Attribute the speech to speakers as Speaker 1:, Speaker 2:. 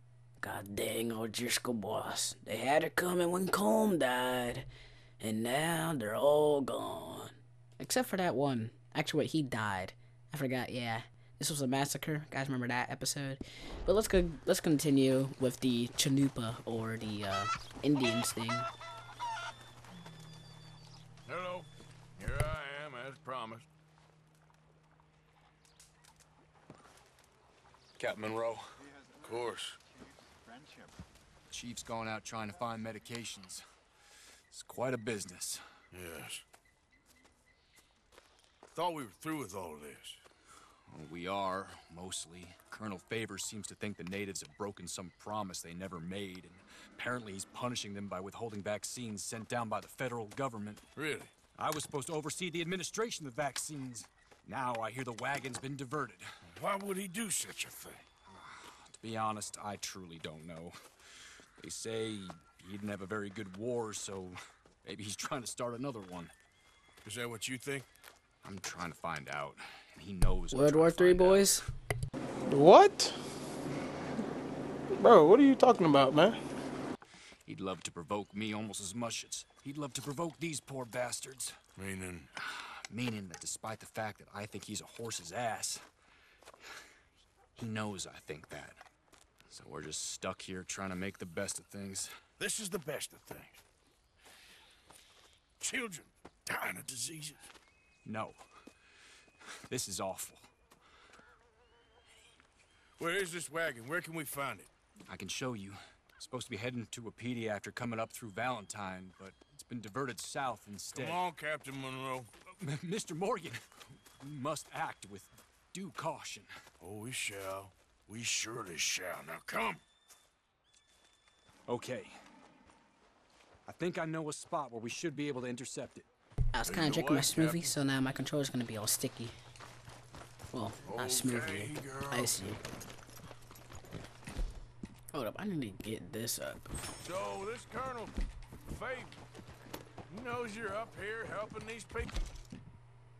Speaker 1: God dang O'Driscoll boss. They had it coming when Colm died, and now they're all gone. Except for that one. Actually, wait, he died. I forgot. Yeah, this was a massacre. Guys, remember that episode? But let's go. Let's continue with the Chanupa or the uh, Indians thing.
Speaker 2: Hello. Here I am, as promised.
Speaker 3: Captain Monroe.
Speaker 2: Of course. Friendship.
Speaker 3: Chief's gone out trying to find medications. It's quite a business.
Speaker 2: Yes. Thought we were through with all this.
Speaker 3: We are, mostly. Colonel Favors seems to think the natives have broken some promise they never made, and apparently he's punishing them by withholding vaccines sent down by the federal government.
Speaker 2: Really?
Speaker 3: I was supposed to oversee the administration of the vaccines. Now I hear the wagon's been diverted.
Speaker 2: Why would he do such a thing?
Speaker 3: To be honest, I truly don't know. They say he didn't have a very good war, so maybe he's trying to start another one.
Speaker 2: Is that what you think?
Speaker 3: I'm trying to find out, and he knows.
Speaker 1: World War
Speaker 3: to
Speaker 1: Three,
Speaker 3: find out.
Speaker 1: boys.
Speaker 4: What? Bro, what are you talking about, man?
Speaker 3: He'd love to provoke me almost as much as he'd love to provoke these poor bastards.
Speaker 2: Meaning,
Speaker 3: Meaning that despite the fact that I think he's a horse's ass, he knows I think that. So we're just stuck here trying to make the best of things.
Speaker 2: this is the best of things. Children dying of diseases.
Speaker 3: No. This is awful.
Speaker 2: Where is this wagon? Where can we find it?
Speaker 3: I can show you. Supposed to be heading to Wapiti after coming up through Valentine, but it's been diverted south instead.
Speaker 2: Come on, Captain Monroe.
Speaker 3: Mr. Morgan, we must act with due caution.
Speaker 2: Oh, we shall. We surely shall. Now come.
Speaker 3: Okay. I think I know a spot where we should be able to intercept it.
Speaker 1: I was kind of drinking my smoothie,
Speaker 2: Captain?
Speaker 1: so now my controller's gonna be all sticky. Well, not smoothie,
Speaker 2: Okay, girl.
Speaker 1: icy. Hold up, I need to get this up.
Speaker 2: So, this Colonel Faith, he knows you're up here helping these people.